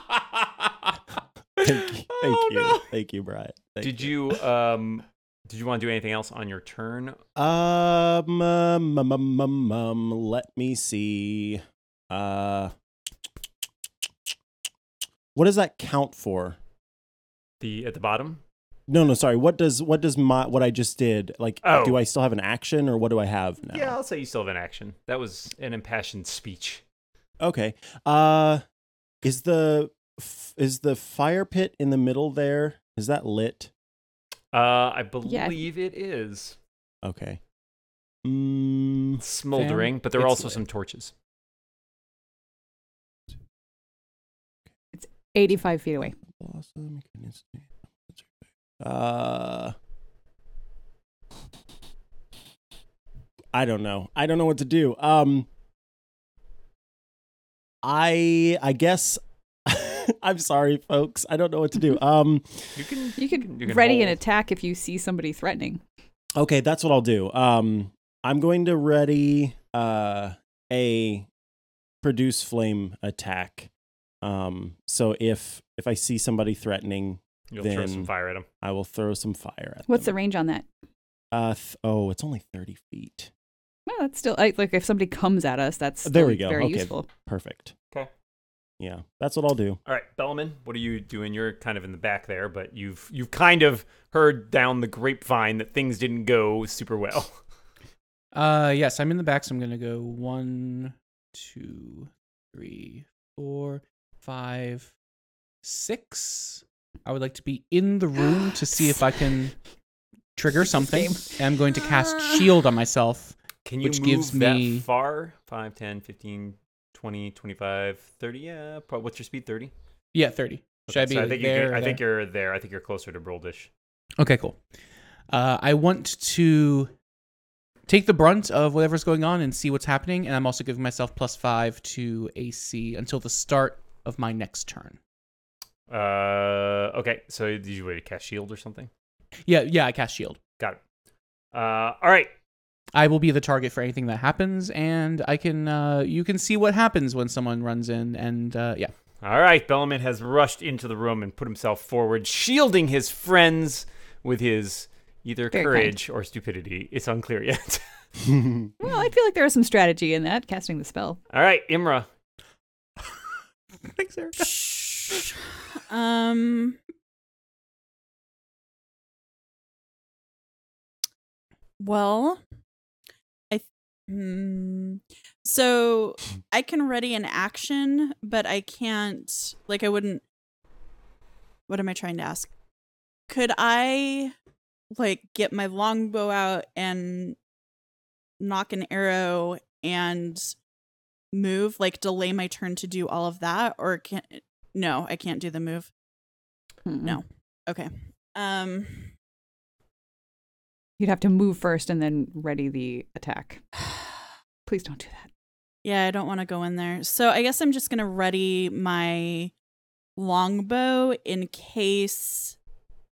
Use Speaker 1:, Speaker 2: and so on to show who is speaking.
Speaker 1: Thank you. Thank
Speaker 2: Oh,
Speaker 1: you.
Speaker 2: no.
Speaker 1: Thank you, Brian. Thank
Speaker 2: did you um, did you want to do anything else on your turn?
Speaker 1: Um, um, um, um, um, um, let me see. Uh, what does that count for?
Speaker 2: The at the bottom.
Speaker 1: No, no, sorry. What does what does my what I just did? Like,
Speaker 2: Oh.
Speaker 1: do I still have an action or what do I have now?
Speaker 2: Yeah, I'll say you still have an action. That was an impassioned speech.
Speaker 1: Okay. Uh, is the f- is the fire pit in the middle there? Is that lit?
Speaker 2: Uh, I
Speaker 3: Yeah.
Speaker 2: believe it is
Speaker 1: Okay. Mm,
Speaker 2: smoldering, but there are
Speaker 1: it's
Speaker 2: also
Speaker 1: lit.
Speaker 2: some torches.
Speaker 3: 85 feet away.
Speaker 1: Blossom can instigate- Uh, I don't know. I don't know what to do. Um, I I guess I'm sorry, folks. I don't know what to do. Um,
Speaker 2: You can
Speaker 3: You could
Speaker 2: you can
Speaker 3: ready an
Speaker 2: hold.
Speaker 3: attack if you see somebody threatening.
Speaker 1: okay, that's what I'll do. Um, I'm going to ready uh a produce flame attack. Um, so if if I see somebody threatening,
Speaker 2: You'll throw some
Speaker 1: then-
Speaker 2: fire at him.
Speaker 1: I will throw some fire at
Speaker 3: What's
Speaker 1: them.
Speaker 3: the range on that?
Speaker 1: Uh, th- oh, it's only 30 feet.
Speaker 3: No, that's still I, like if somebody comes at us, that's
Speaker 1: There we
Speaker 3: still
Speaker 1: go.
Speaker 3: Very
Speaker 1: Okay.
Speaker 3: useful.
Speaker 1: Perfect.
Speaker 2: Okay.
Speaker 1: Yeah, that's what I'll do.
Speaker 2: All right, Bellman, what are you doing? You're kind of in the back there, but you've you've kind of heard down the grapevine that things didn't go super well.
Speaker 4: Uh, yes, I'm in the back, so I'm gonna go one, two, three, four, five, six. I would like to be in the room to see if I can trigger something. And I'm going to cast shield on myself.
Speaker 2: Can you
Speaker 4: Which
Speaker 2: move
Speaker 4: gives
Speaker 2: that
Speaker 4: me-
Speaker 2: far? 5, 10, 15, 20, 25, 30. Yeah, probably, what's your speed? 30?
Speaker 4: Yeah, thirty. Should I
Speaker 2: Okay,
Speaker 4: be
Speaker 2: so I think
Speaker 4: there?
Speaker 2: you
Speaker 4: or
Speaker 2: can, I think
Speaker 4: there?
Speaker 2: you're there. I think you're closer to Broldish.
Speaker 4: Okay, cool. Uh, I want to take the brunt of whatever's going on and see what's happening, and I'm also giving myself plus five to AC until the start of my next turn.
Speaker 2: Uh, okay, so did you wait to cast shield or something?
Speaker 4: Yeah, yeah, I cast shield.
Speaker 2: Got it. Uh, all right.
Speaker 4: I will be the target for anything that happens, and I can uh, you can see what happens when someone runs in, and uh, yeah,
Speaker 2: All right, Bellman has rushed into the room and put himself forward, shielding his friends with his either
Speaker 3: Very
Speaker 2: courage or stupidity. It's unclear yet.
Speaker 3: Well, I feel like there was some strategy in that casting the spell.
Speaker 2: All right, Imra.
Speaker 4: thanks, Eric.
Speaker 5: Um. Well, I. Th- hmm. So I can ready an action, but I can't. Like, I wouldn't. What am I trying to ask? Could I, like, get my longbow out and knock an arrow and move, like, delay my turn to do all of that, or can no, I can't do the move. No. Okay. Um
Speaker 3: You'd have to move first and then ready the attack. Please don't do that.
Speaker 5: yeah, I don't want to go in there. So I guess I'm just going to ready my longbow in case